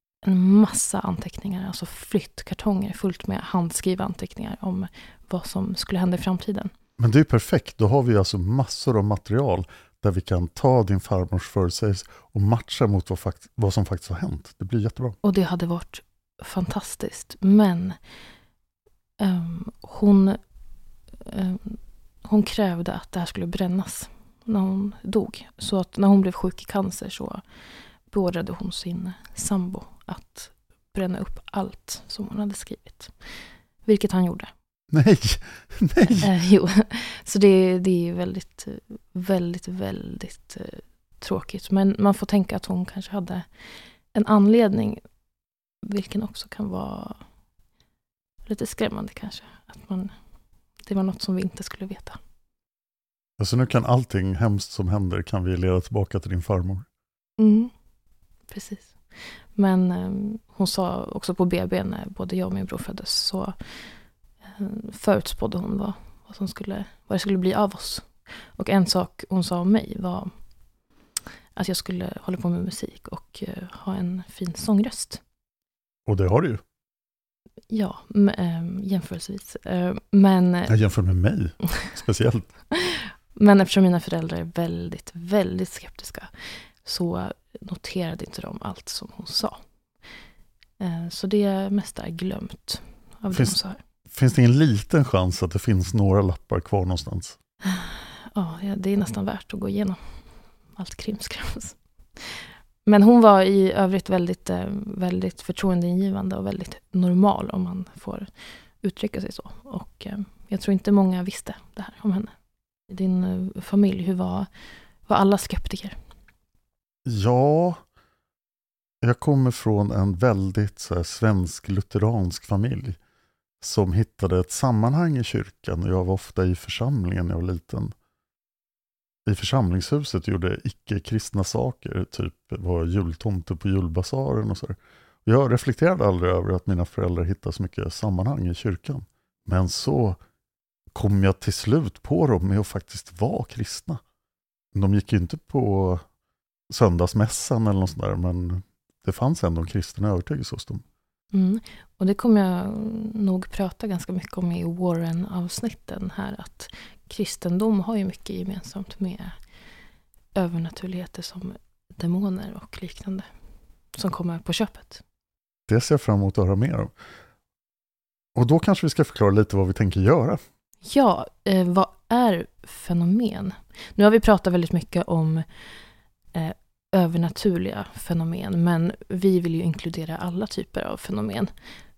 en massa anteckningar, alltså flyttkartonger fullt med handskrivna anteckningar om vad som skulle hända i framtiden. Men det är perfekt, då har vi alltså massor av material där vi kan ta din farmors förutsägelse och matcha mot vad, fakt- vad som faktiskt har hänt. Det blir jättebra. Och det hade varit fantastiskt. Men ehm, hon, ehm, hon krävde att det här skulle brännas när hon dog. Så att när hon blev sjuk i cancer så beordrade hon sin sambo att bränna upp allt som hon hade skrivit. Vilket han gjorde. Nej, nej! Eh, jo, så det, det är väldigt, väldigt, väldigt eh, tråkigt. Men man får tänka att hon kanske hade en anledning, vilken också kan vara lite skrämmande kanske. Att man, det var något som vi inte skulle veta. Alltså nu kan allting hemskt som händer kan vi leda tillbaka till din farmor. Mm, precis. Men eh, hon sa också på BB när både jag och min bror föddes så eh, förutspådde hon vad, vad, som skulle, vad det skulle bli av oss. Och en sak hon sa om mig var att jag skulle hålla på med musik och eh, ha en fin sångröst. Och det har du ju. Ja, m- eh, jämförelsevis. Eh, men, Jag jämför med mig, speciellt. men eftersom mina föräldrar är väldigt, väldigt skeptiska så noterade inte de allt som hon sa. Eh, så det mesta är glömt av det Finns- hon sa. här. Finns det ingen liten chans att det finns några lappar kvar någonstans? Ja, det är nästan värt att gå igenom allt krimskrams. Men hon var i övrigt väldigt, eh, väldigt förtroendeingivande och väldigt normal om man får uttrycka sig så. Och eh, jag tror inte många visste det här om henne. Din eh, familj, hur var, var alla skeptiker? Ja, jag kommer från en väldigt så här, svensk-lutheransk familj som hittade ett sammanhang i kyrkan och jag var ofta i församlingen när jag var liten. I församlingshuset och gjorde icke-kristna saker, typ var jultomte på julbasaren och så. där. Jag reflekterade aldrig över att mina föräldrar hittade så mycket sammanhang i kyrkan. Men så kom jag till slut på dem med att faktiskt vara kristna. De gick ju inte på söndagsmässan eller något sånt där, men det fanns ändå en kristen övertygelse hos dem. Mm. Och det kommer jag nog prata ganska mycket om i Warren-avsnitten här. Att kristendom har ju mycket gemensamt med övernaturligheter som demoner och liknande. Som kommer på köpet. Det ser jag fram emot att höra mer om. Och då kanske vi ska förklara lite vad vi tänker göra. Ja, eh, vad är fenomen? Nu har vi pratat väldigt mycket om eh, övernaturliga fenomen, men vi vill ju inkludera alla typer av fenomen.